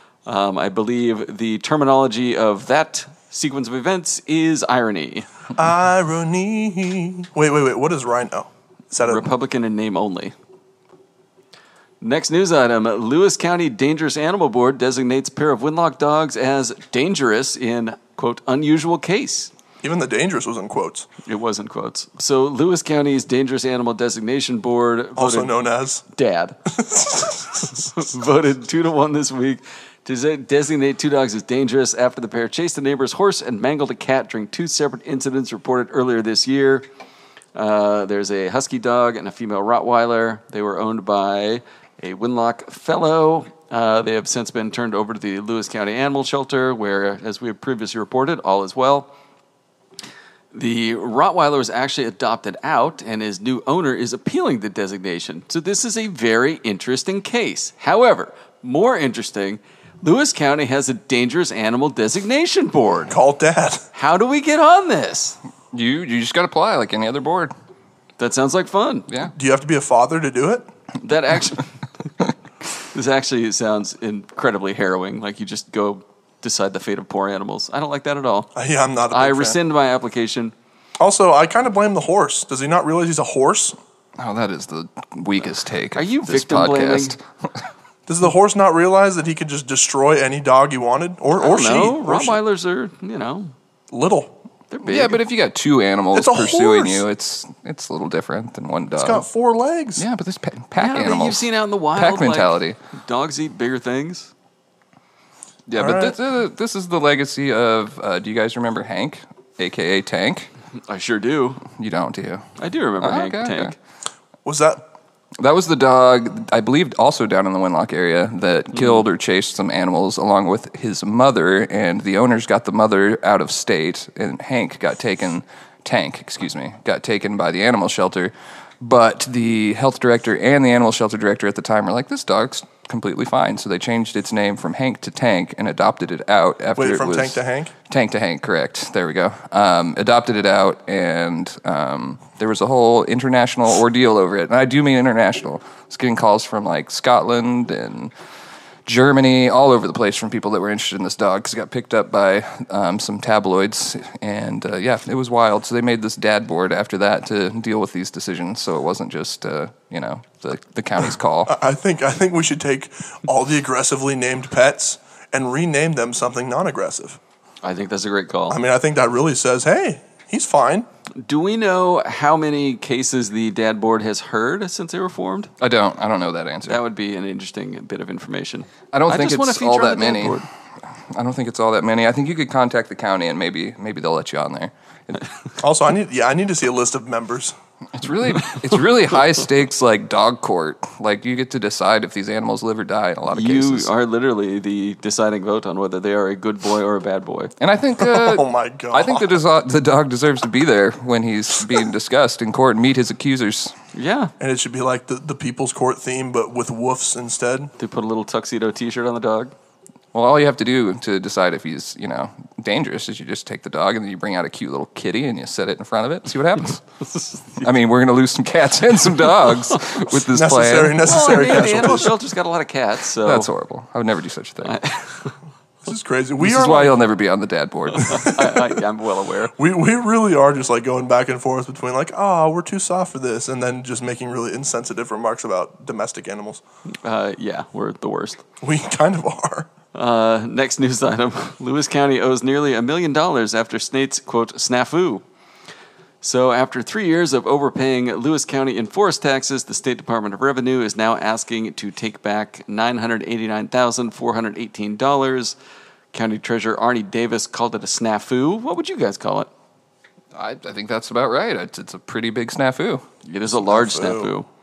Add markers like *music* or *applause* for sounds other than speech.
Um, I believe the terminology of that sequence of events is irony. uh, Irony. Wait, wait, wait. What is rhino? Is that a Republican in name only. Next news item Lewis County Dangerous Animal Board designates pair of Winlock dogs as dangerous in, quote, unusual case. even the dangerous was in quotes? Oh, It was in quotes. So, Lewis County's Dangerous Animal Designation Board. Voted Also *laughs* known as *laughs* dad *laughs* voted two to one this week to de- designate two dogs as dangerous after the pair chased a neighbor's horse and mangled a cat during two separate incidents reported earlier this year. Uh, there's a husky dog and a female Rottweiler. They were owned by a Winlock fellow. Uh, they have since been turned over to the Lewis County Animal Shelter, where, as we have previously reported, all is well. The Rottweiler was actually adopted out, and his new owner is appealing the designation. So, this is a very interesting case. However, more interesting, Lewis County has a dangerous animal designation board. called dad. How do we get on this? You you just got to apply like any other board. That sounds like fun. Yeah. Do you have to be a father to do it? That *laughs* actually, this actually sounds incredibly harrowing. Like, you just go decide the fate of poor animals. I don't like that at all. Yeah, I'm not. A big I fan. rescind my application. Also, I kind of blame the horse. Does he not realize he's a horse? Oh, that is the weakest take. Are of you this victim podcast? Does the horse not realize that he could just destroy any dog he wanted, or or she, no, or she- Rottweilers are you know little? they're big. Yeah, but if you got two animals It's a pursuing horse. you, it's it's a little different than one dog. It's got four legs. Uh, yeah, but there's pa- pack Yeah, but animals. you've seen out in the wild pack like, mentality. dogs eat bigger things. Yeah, All but right. this, uh, this is the legacy of. Uh, do you guys remember Hank, aka Tank? I sure do. You don't, do you? I do remember Oh, Hank okay, Tank. okay. Was that? That was the dog, I believe, also down in the Winlock area that Mm-hmm. killed or chased some animals along with his mother. And the owners got the mother out of state, and Hank got taken, Tank, excuse me, got taken by the animal shelter. But the health director and the animal shelter director at the time were like, this dog's completely fine. So they changed its name from Hank to Tank and adopted it out after Wait, it from was- Tank to Hank? Tank to Hank, correct. There we go. Um, adopted it out, and um, there was a whole international ordeal over it. And I do mean international. It's getting calls from like Scotland and Germany, all over the place from people that were interested in this dog because it got picked up by um, some tabloids. And uh, yeah, it was wild. So they made this dad board after that to deal with these decisions. So it wasn't just, uh, you know, the, the county's call. I think I think we should take all the aggressively named pets and rename them something non-aggressive. I think that's a great call. I mean, I think that really says, hey, he's fine. do we know how many cases the dad board has heard since they were formed? I don't. I don't know that answer. That would be an interesting bit of information. I don't think just wanna it's feature all on the that dad many. board. I don't think it's all that many. I think you could contact the county and maybe maybe they'll let you on there. Also, I need yeah, I need to see a list of members. It's really it's really high stakes like dog court. Like you get to decide if these animals live or die in a lot of You cases. are literally the deciding vote on whether they are a good boy or a bad boy. and I think *laughs* uh, Oh my god! I think the, desi the dog deserves to be there when he's being discussed in court and meet his accusers. Yeah. and it should be like the, the People's Court theme, but with woofs instead. They put a little tuxedo t shirt on the dog. Well, all you have to do to decide if he's you know dangerous is you just take the dog and then you bring out a cute little kitty and you set it in front of it and see what *laughs* happens. I mean, we're gonna lose some cats and some dogs with this Necessary, plan. Well, I necessary mean, the animal casualties. shelter's got a lot of cats, so That's horrible. I would never do such a thing. This is crazy. We This are is why you'll never be on the dad board. I, I, I'm well aware. We, we really are just like going back and forth between like, oh, we're too soft for this, and then just making really insensitive remarks about domestic animals. Uh, yeah, we're the worst. We *laughs* kind of are. Uh, next news item *laughs* Lewis County owes nearly a million dollars after Snate's quote, snafu. So, after three years of overpaying Lewis County enforced taxes, the State Department of Revenue is now asking to take back $989,418. County Treasurer Arnie Davis called it a snafu. What would you guys call it? I, I think that's about right. It's, it's a pretty big snafu. It is a large Snafu. snafu.